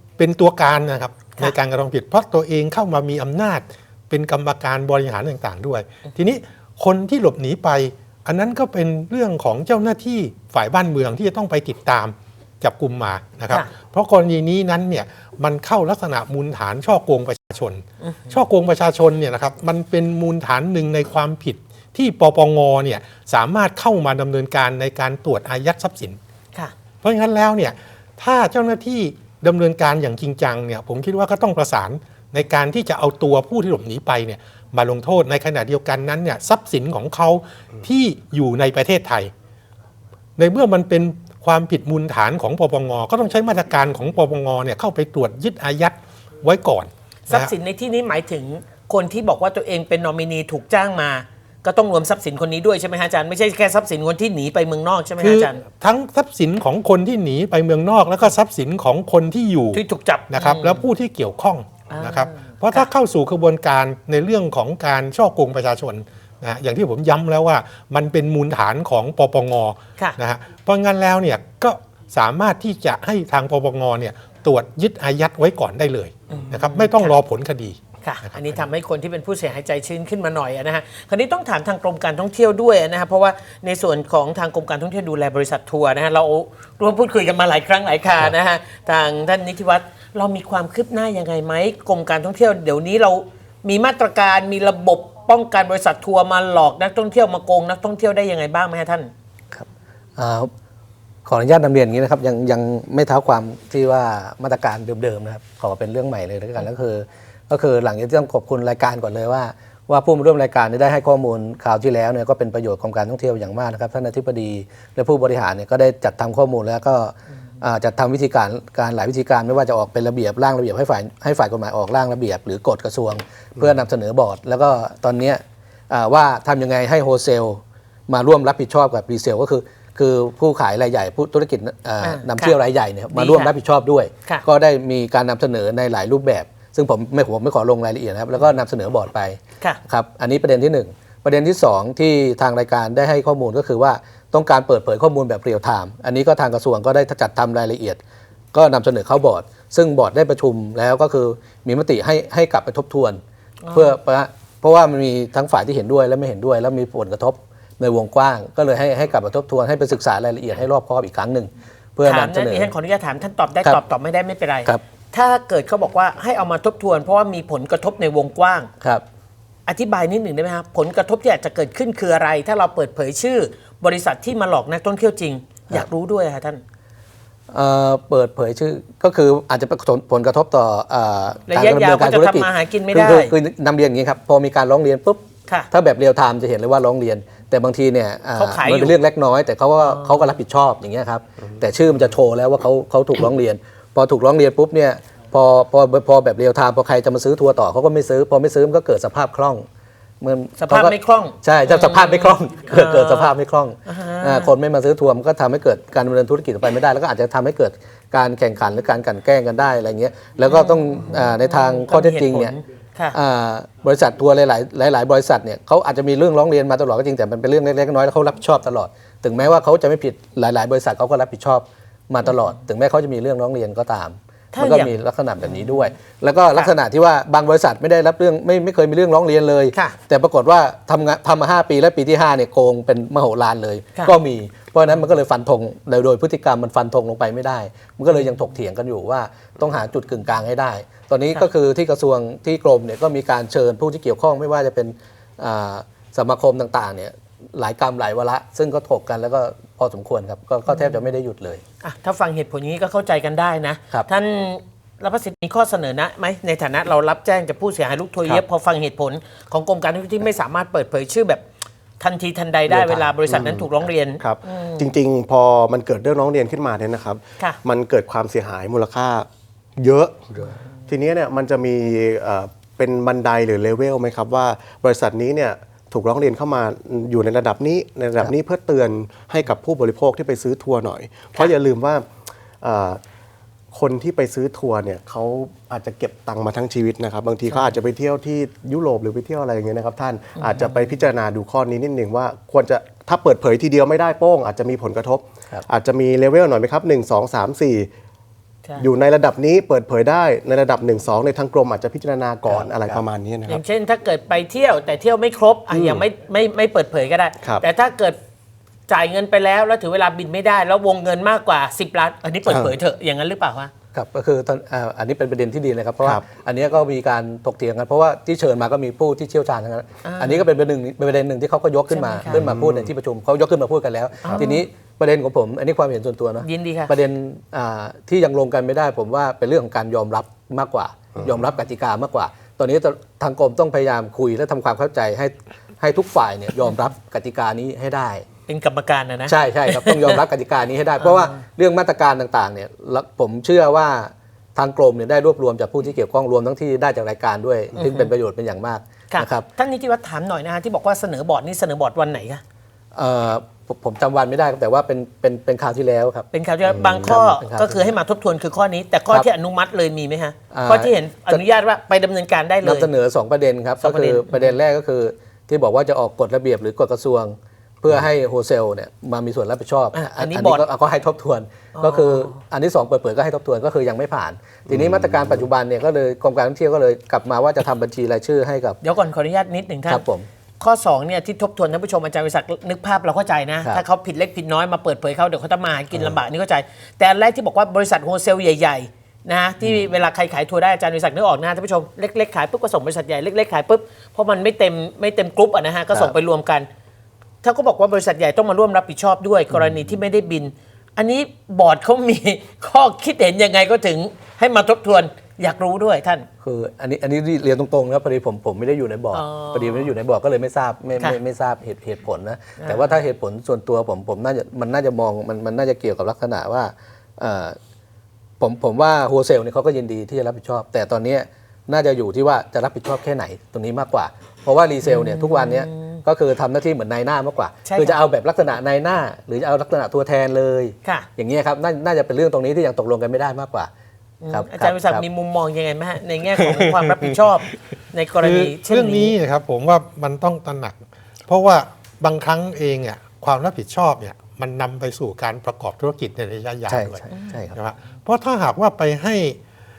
เป็นตัวการนะครับค่ะในการกระทำผิด เพราะตัวเองเข้ามามีอำนาจ เป็นกรรมการบริหารต่างๆ ด้วย ทีนี้คนที่หลบหนีไป อันนั้นก็เป็นเรื่องของเจ้าหน้าที่ฝ่ายบ้านเมืองที่จะต้องไปติดตามจับกลุ่มมานะครับค่ะเพราะกรณีนี้นั้นเนี่ยมันเข้าลักษณะมูลฐานช่อโกงประชาชน ช่อโกงประชาชนเนี่ยนะครับมันเป็นมูลฐานหนึ่งในความผิดที่ปปงเนี่ยสามารถเข้ามาดำเนินการในการตรวจอายัดทรัพย์สินค่ะเพราะฉะนั้นแล้วเนี่ยถ้าเจ้าหน้าที่ ดำเนินการอย่างจริงจังเนี่ยผมคิดว่าก็ต้องประสานในการที่จะเอาตัวผู้ที่หลบหนีไปเนี่ยมาลงโทษในขณะเดียวกันนั้นเนี่ยทรัพย์สินของเขาที่อยู่ในประเทศไทย ในเมื่อมันเป็นความผิดมูลฐานของปปงก็ต้องใช้มาตรการของปปงเนี่ยเข้าไปตรวจยึดอายัดไว้ก่อน ทรัพนะย์ฮะสินในที่นี้หมายถึงคนที่บอกว่าตัวเองเป็นนอมินีถูกจ้างมา ก็ต้องรวมทรัพย์สินคนนี้ด้วยใช่ไหมฮะอาจารย์ไม่ใช่แค่ทรัพย์สินคนที่หนีไปเมืองนอกใช่ไหมคืฮะออาจารย์ทั้งทรัพย์สินของคนที่หนีไปเมืองนอก แล้วก็ทรัพย์สินของคนที่อยู่ที่ถูกจับ นะครับอืมแล้วผู้ที่เกี่ยวข้องอ่านนะครับเพราะถ้าเข้าสู่กระบวนการในเรื่องของการช่อโกงประชาชนนะฮะอย่างที่ผมย้ำแล้วว่ามันเป็นมูลฐานของปปง ค่ะ นะฮะเพราะงั้นแล้วเนี่ยก็สามารถที่จะให้ทางปปงเนี่ยตรวจยึดอายัดไว้ก่อนได้เลยนะครับไม่ต้องรอผลคดี ค่ะอันนี้ทำให้คนที่เป็นผู้เสียหายใจชื้นขึ้นมาหน่อยนะฮะคราวนี้ต้องถามทางกรมการท่องเที่ยวด้วยนะฮะเพราะว่าในส่วนของทางกรมการท่องเที่ยวดูแลบริษัททัวร์นะฮะเราร่วมพูดคุยกันมาหลายครั้งหลายครานะฮะทางท่านนิติวัฒน์เรามีความคืบหน้ายังไงไหมกรมการท่องเที่ยวเดี๋ยวนี้เรามีมาตรการมีระบบป้องกันบริษัททัวร์มาหลอกนักท่องเที่ยวมาโกงนักท่องเที่ยวได้ยังไงบ้างไหมฮะท่านอ่าขออนุญาตนำเรียนอย่างนี้นะครับยังยังไม่เท้าความที่ว่ามาตรการเดิมๆนะครับขอเป็นเรื่องใหม่เลยแล้วกันก็คือ ก็คือหลังจากที่ต้องขอบคุณรายการก่อนเลยว่า ว่าผู้มาร่วมรายการเนยได้ให้ข้อมูลข่าวที่แล้วเนี่ยก็เป็นประโยชน์ของการท่องเที่ยวอย่างมากนะครับท่านอธิบดีและผู้บริหารเนี่ยก็ได้จัดทำข้อมูลแล้วก็อ่าจัดทำวิธีการการหลายวิธีการไม่ว่าจะออกเป็นระเบียบร่างระเบียบให้ฝ่ายให้ฝ่ายกฎหมายออกร่างระเบียบ หรือกฎกระทรวง เพื่อนำเสนอบอร์ด แล้วก็ตอนเนี้ยอ่าว่าทำยังไงให้โฮเซลมาร่วมรับผิดชอบกับรีเซลก็คือคือผู้ขายรายใหญ่ผู้ธุรกิจเอ่ออ่านำเที่ยวรายใหญ่เนี่ยมาร่วมค่ะรับผิดชอบด้วยค่ะก็ได้มีการนำเสนอในหลายรูปแบบ ซึ่งผมไม่ผมไม่ขอลงรายละเอียดนะครับ แล้วก็นำเสนอบอร์ดไปค่ะ ครับอันนี้ประเด็นที่หนึ่งประเด็นที่สองที่ทางรายการได้ให้ข้อมูลก็คือว่าต้องการเปิดเผยข้อมูลแบบเรียลไทม์อันนี้ก็ทางกระทรวงก็ได้จัดทำรายละเอียด ก็นำเสนอเข้าบอร์ด ซึ่งบอร์ดได้ประชุมแล้วก็คือมีมติให้ให้กลับไปทบทวน เพื่อเพราะว่ามันมีทั้งฝ่ายที่เห็นด้วยและไม่เห็นด้วย แล้วมีผลกระทบในวงกว้าง ก็เลยให้ให้กลับมาทบทวนให้ไปศึกษารายละเอียดให้รอบคอบอีกครั้งหนึ่งเพื่อถามนำเสนะนอดิฉันขออนุญาตถามท่านตอบได้ครับตอบตอบไม่ได้ไม่เป็นไรครับ ถ้าเกิดเขาบอกว่าให้เอามาทบทวน เพราะว่ามีผลกระทบในวงกว้าง ครับ อธิบายนิดหนึ่งได้ไหมครับผลกระทบที่อาจจะเกิดขึ้นคืออะไร ถ้าเราเปิดเผยชื่อบริษัทที่มาหลอกนักท่องเที่ยวจริง อยากรู้ด้วยค่ะท่าน เอ่อเปิดเผยชื่อก็คืออาจจะผลผลกระทบต่อเอ่อระยะกดำยาวเนินการก็จะธุรกิจทำมาหากินไม่คือได้คือคือนำเรียนอย่างนี้ครับพอมีการร้องเรียนปุ๊บค่ะถ้าแบบเรียลไทม์จะเห็นเลยว่าร้องเรียน แต่บางทีเนี่ยอ่เขาขายอยู่ มันเป็นเรื่องเล็กน้อย แต่เขาก็เขาก็รับผิดชอบอย่างเงี้ยครับแต่ชื่อมันจะโชว์แล้วว่าเขาเขาถูกร้องเรียน พอถูกร้องเรียนปุ๊บเนี่ยพอพอพอแบบเรียลไทม์พอใครจะมาซื้อทัวร์ต่อเขาก็ไม่ซื้อ พอไม่ซื้อมันก็เกิดสภาพคล่องมันสภาพเขก็ไม่คล่องใช่ถ้าสภาพไม่คล่อง เกิดเกิดสภาพไม่คล่องอ่าฮะอ่าคนไม่มาซื้อทัวร์มันก็ทำให้เกิดการดำเนินธุรกิจต่อไปไม่ได้ แล้วก็อาจจะทำให้เกิดการแข่งขันหรือการกลั่นแกล้งกันได้อะไรเงี้ยแล้วก็ต้องอาในทางข้อเท็จจริงเนี่ยค่ะอ่าบริษัททัวร์หลาย ๆ หลาย ๆ บริษัทเนี่ยเขาอาจจะมีเรื่องร้องเรียนมาตลอดก็จริงแต่มันเป็นเรื่องเล็กๆน้อยๆแล้วเขารับผิดชอบตลอด ถึงแม้ว่าเขาจะไม่ผิดหลาย ๆ บริษัทเขาก็รับผิดชอบ มาตลอด ถึงแม้เขาจะมีเรื่องร้องเรียนก็ตามถ้ามันก็อย่างมีลักษณะแบบนี้ด้วย แล้วก็ลักษณะที่ว่าบางบริษัทไม่ได้รับเรื่องไม่ไม่เคยมีเรื่องร้องเรียนเลย ค่ะแต่ปรากฏว่าทำงานทำมา5ปีและปีที่5เนี่ยโกงเป็นมโหฬารเลย ค่ะ ก็มี เพราะฉะนั้นมันก็เลยฟันธงโดยโดยพฤติกรรมมันฟันธงลงไปไม่ได้ มันก็เลยยังถกเถียงกันอยู่ว่าต้องหาจุดกึ่งกลางให้ได้ ตอนนี้ก็คือที่กระทรวงที่กรมเนี่ยก็มีการเชิญผู้ที่เกี่ยวข้องไม่ว่าจะเป็นอ่าสมาคมต่างๆเนี่ย หลายกรรมหลายวาระซึ่งก็ถกกันแล้วก็พอสมควรครับก็ก็แทบจะไม่ได้หยุดเลย อะถ้าฟังเหตุผลอย่างนี้ก็เข้าใจกันได้นะ ครับท่านรับประสิทธิ์มีข้อเสนอแนะไหมในฐานะเรารับแจ้งจากผู้เสียหายลูกทัวร์ครับเย็บพอฟังเหตุผลของกรมการท่องเที่ยวที่ไม่สามารถเปิดเผยชื่อแบบทันทีทันใดได้เรียลไทม์เวลาบริษัทนั้นถูกร้องเรียน ครับจริงๆ พอมันเกิดเรื่องร้องเรียนขึ้นมาเนี่ยนะครับ ค่ะ มันเกิดความเสียหายมูลค่าเยอะ ทีนี้เนี่ยมันจะมีเอ่อเป็นบันไดหรือเลเวลไหมครับว่าบริษัทนี้เนี่ย ถูกร้องเรียนเข้ามาอยู่ในระดับนี้ในระดับนี้เพื่อเตือนให้กับผู้บริโภคที่ไปซื้อทัวร์หน่อย เพราะอย่าลืมว่าเอ่อคนที่ไปซื้อทัวร์เนี่ยเขาอาจจะเก็บตังค์มาทั้งชีวิตนะครับ บางทีเขาอาจจะไปเที่ยวที่ยุโรปหรือไปเที่ยวอะไรอย่างเงี้ยนะครับ ท่านอาจจะไปพิจารณาดูข้อนี้นิดหนึ่งว่าควรจะถ้าเปิดเผยทีเดียวไม่ได้โป้ง อาจจะมีผลกระทบครับอาจจะมีเลเวลหน่อยไหมครับ 1 2 3 4 ใช่อยู่ในระดับนี้เปิดเผยได้ในระดับ 1 2 ในทางกรมอาจจะพิจารณาก่อนอะไรประมาณนี้นะอครัย่าบ งเช่นถ้าเกิดไปเที่ยวแต่เที่ยวไม่ครบอะยังไม่ไม่ไม่เปิดเผยก็ได้ ครับแต่ถ้าเกิดจ่ายเงินไปแล้วแล้วถือเวลาบินไม่ได้ แล้ววงเงินมากกว่า 10ล้านอันนี้เปิดเผยเถอะอย่างนั้นหรือเปล่าวะ ครับก็คือตอนอ่าอันนี้เป็นประเด็นที่ดีเลยครับเพราะว่าครับ อันนี้ก็มีการถกเถียงกันเพราะว่าที่เชิญมาก็มีผู้ที่เชี่ยวชาญทั้งนั้นอันนี้ก็เป็นประเด็นหนึ่งเป็นประเด็นหนึ่งที่เขาก็ยกขึ้นมาใช่ไหมคะ ขึ้นมาพูดในที่ประชุมเขายกขึ้นมาพูดกันแล้ว ทีนี้ ประเด็นของผม อันนี้ความเห็นส่วนตัวเนอะยินดีค่ะประเด็นอ่าที่ยังลงกันไม่ได้ผมว่าเป็นเรื่องของการยอมรับมากกว่า ยอมรับกติกามากกว่า ตอนนี้ทางกรมต้องพยายามคุยและทำความเข้าใจให้ให้ทุกฝ่ายเนี่ยยอมรับกติกานี้ให้ได้เป็นกรรมการนะนะใช่ใช่ครับต้องยอมรับกติกานี้ให้ได้ เพราะว่าเรื่องมาตรการต่างๆเนี่ยแล้วผมเชื่อว่าทางกรมเนี่ยได้รวบรวมจากผู้ที่เกี่ยวข้องรวมทั้งที่ได้จากรายการด้วยซึ่งเป็นประโยชน์เป็นอย่างมากค่ะนะครับท่านนิติวัฒน์ถามหน่อยนะฮะที่บอกว่าเสนอบอร์ดนี่เสนอบอร์ดวันไหนคะเอ่อ ผมผมจำวันไม่ได้ครับแต่ว่าเป็นเป็นเป็นข่าวที่แล้วครับ เป็นข่าวที่ว่าบางข้อเป็นข่าวก็คือให้มาทบทวนคือข้อนี้ แต่ข้อครับที่อนุมัติเลยมีไหมฮะอ่า ข้อที่เห็นอนุญาตว่าไปดำเนินการได้เลย นำเสนอ 2 ประเด็นครับสอก็งประคืเด็อนประเด็นแรกก็คือ ที่บอกว่าจะออกกฎระเบียบหรือกฎกระทรวง เพื่อให้โฮเซลเนี่ยมามีส่วนรับผิดชอบอะอันนี้นี้บอร์ดก็ก็ให้ทบทวน ก็คืออันที่สองเปิดเผยก็ให้ทบทวนก็คือยังไม่ผ่าน ทีนี้มาตรการปัจจุบันเนี่ยก็เลยกรมการท่องเที่ยวก็เลยกลับมาว่าจะทำบัญชีรายชื่อให้กับ เดี๋ยวก่อนขออนุญาตนิดหนึ่งท่านครับผม ข้อ2เนี่ยที่ทบทวนท่านผู้ชมอาจารย์วิศักดิ์นึกภาพเราเข้าใจนะครับถ้าเขาผิดเล็กผิดน้อยมาเปิดเผยเขาเดี๋ยวเขาจะมาหากินลำบากนี่เข้าใจ แต่อันแรกที่บอกว่าบริษัทโฮเซลใหญ่ๆนะที่เวลาใครขายทัวร์ได้อาจารย์วิศักดิ์นึกออกนะท่านผู้ชมเล็กๆขายปุ๊บก็ส่งบริษัทใหญ่เล็กๆขายปุ๊บเพราะมันไม่เต็มไม่เต็มกรุ๊ปอะนะฮะก็ส่งไปรวมกันถ้าก็บอกว่าบริษัทใหญ่ต้องมาร่วมรับผิดชอบด้วย กรณีที่ไม่ได้บิน อันนี้บอร์ดเขามีข้อคิดเห็นยังไงก็ถึงให้มาทบทวน อยากรู้ด้วยท่าน คืออันนี้อันนี้เรียนตรงๆนะพอดีผมผมไม่ได้อยู่ในบอร์ดอ๋อพอดีไม่ได้อยู่ในบอร์ดก็เลยไม่ทราบไม่ค่ะไม่ไม่ทราบเหตุเหตุผลนะแต่ว่าถ้าเหตุผลส่วนตัวผมผมน่าจะมันน่าจะมองมันมันน่าจะเกี่ยวกับลักษณะว่าเอ่อผมผมว่าโฮเซลเนี่ยเขาก็ยินดีที่จะรับผิดชอบ แต่ตอนเนี้ยน่าจะอยู่ที่ว่าจะรับผิดชอบแค่ไหนตรงนี้มากกว่า เพราะว่ารีเซลเนี่ยทุกวันเนี้ยก็คือทำหน้าที่เหมือนนายหน้ามากกว่า ใช่คือค่ะ จะเอาแบบลักษณะนายหน้า หรือจะเอาลักษณะตัวแทนเลย ค่ะ อย่างนี้ยครับนาน่าจะเป็นเรื่องตรงนี้ที่ยังตกลงกันไม่ได้มากกว่า ครับอาจารย์วิศักคดิ์บมีมุมมองยังไงไหมฮะในแง่ของความรับผิดชอบในกรคือณีเช่นเรื่องนี้นี้นะครับผมว่ามันต้องตระหนัก เพราะว่าบางครั้งเองอะความรับผิดชอบเนี่ยมันนำไปสู่การประกอบธุรกิจในระยะยาวใช่ด้วยใช่ใช่ครับนะครับเพราะถ้าหากว่าไปให้